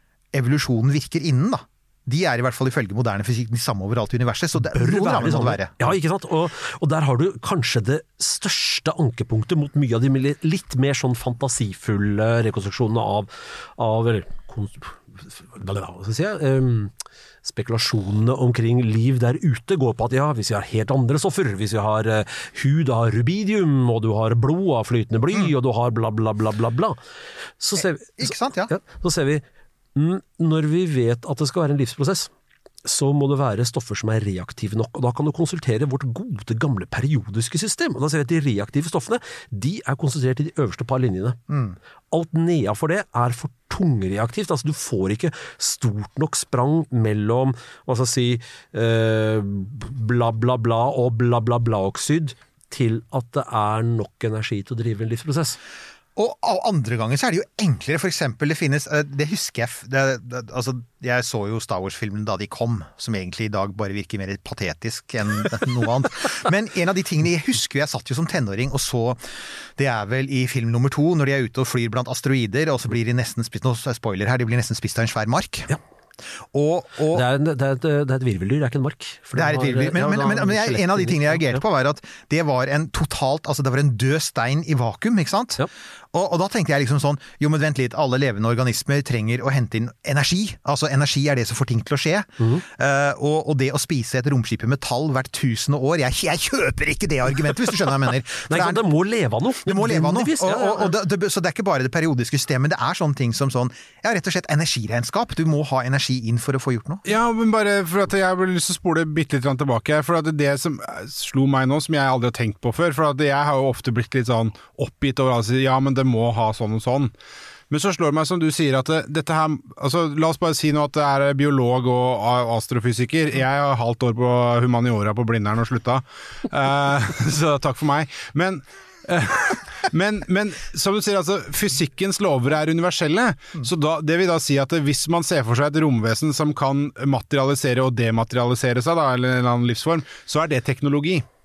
evolusjonen virker innen, da, de er i hvert fall ifølge moderne fysikk de samme overalt i universet. Så det, bør noen være sånn. være. Ja, ikke sant? Og, og der har du kanskje det største ankepunktet mot mye av de litt mer sånn fantasifulle rekonstruksjonene av, av si, em, spekulasjonene omkring liv der ute går på at ja, hvis vi har helt andre stoffer, hvis vi har uh, hud av rubidium, og du har blod av flytende bly, og du har bla, bla, bla, bla, bla, så ser vi, Ikke sant, ja? ja, så ser vi mm, Når vi vet at det skal være en livsprosess, så må det være stoffer som er reaktive nok. og Da kan du konsultere vårt gode, gamle periodiske system. og Da ser vi at De reaktive stoffene de er konsentrert i de øverste par linjene. Alt nedafor det er for tungreaktivt. altså Du får ikke stort nok sprang mellom hva skal jeg si, eh, bla, bla, bla og bla, bla, bla-oksyd til at det er nok energi til å drive en livsprosess. Og andre ganger så er det jo enklere. For eksempel, det finnes eh, Det husker jeg det, det, Altså, jeg så jo Star Wars-filmen da de kom, som egentlig i dag bare virker mer patetisk enn noe annet. Men en av de tingene jeg husker Jeg satt jo som tenåring og så Det er vel i film nummer to, når de er ute og flyr blant asteroider, og så blir de nesten spist Nå er spoiler her, de blir nesten spist av en svær mark. Ja. Og, og Det er, det, er et, det er et virveldyr, det er ikke en mark. Det er et virveldyr. Men, men, men, men jeg, en av de tingene jeg reagerte på, var at det var en totalt Altså, det var en død stein i vakuum, ikke sant? Ja. Og, og da tenkte jeg liksom sånn Jo, men vent litt, alle levende organismer trenger å hente inn energi. Altså, energi er det som får ting til å skje. Mm. Uh, og, og det å spise et romskip i metall hvert tusende år jeg, jeg kjøper ikke det argumentet, hvis du skjønner hva jeg mener. For Nei, det er- det må leve av noe. det må leve av noe. Og det, det, så det er ikke bare det periodiske systemet, det er sånne ting som sånn Ja, rett og slett energiregnskap. Du må ha energi inn for å få gjort noe. Ja, men bare for at jeg har lyst til å spole bitte litt tilbake. For at det som slo meg nå, som jeg aldri har tenkt på før For at jeg har jo ofte blitt litt sånn oppgitt over altså, ja, men det må ha sånn og sånn. Men så slår det meg, som du sier, at det, dette her altså, La oss bare si nå at det er biolog og astrofysiker. Jeg har halvt år på humaniora på Blindern og slutta, uh, så takk for meg. Men eh, men, men som du sier, altså, fysikkens lover er universelle. Så da, det vil da si at hvis man ser for seg et romvesen som kan materialisere og dematerialisere seg, da, eller en eller annen livsform, så er det teknologi.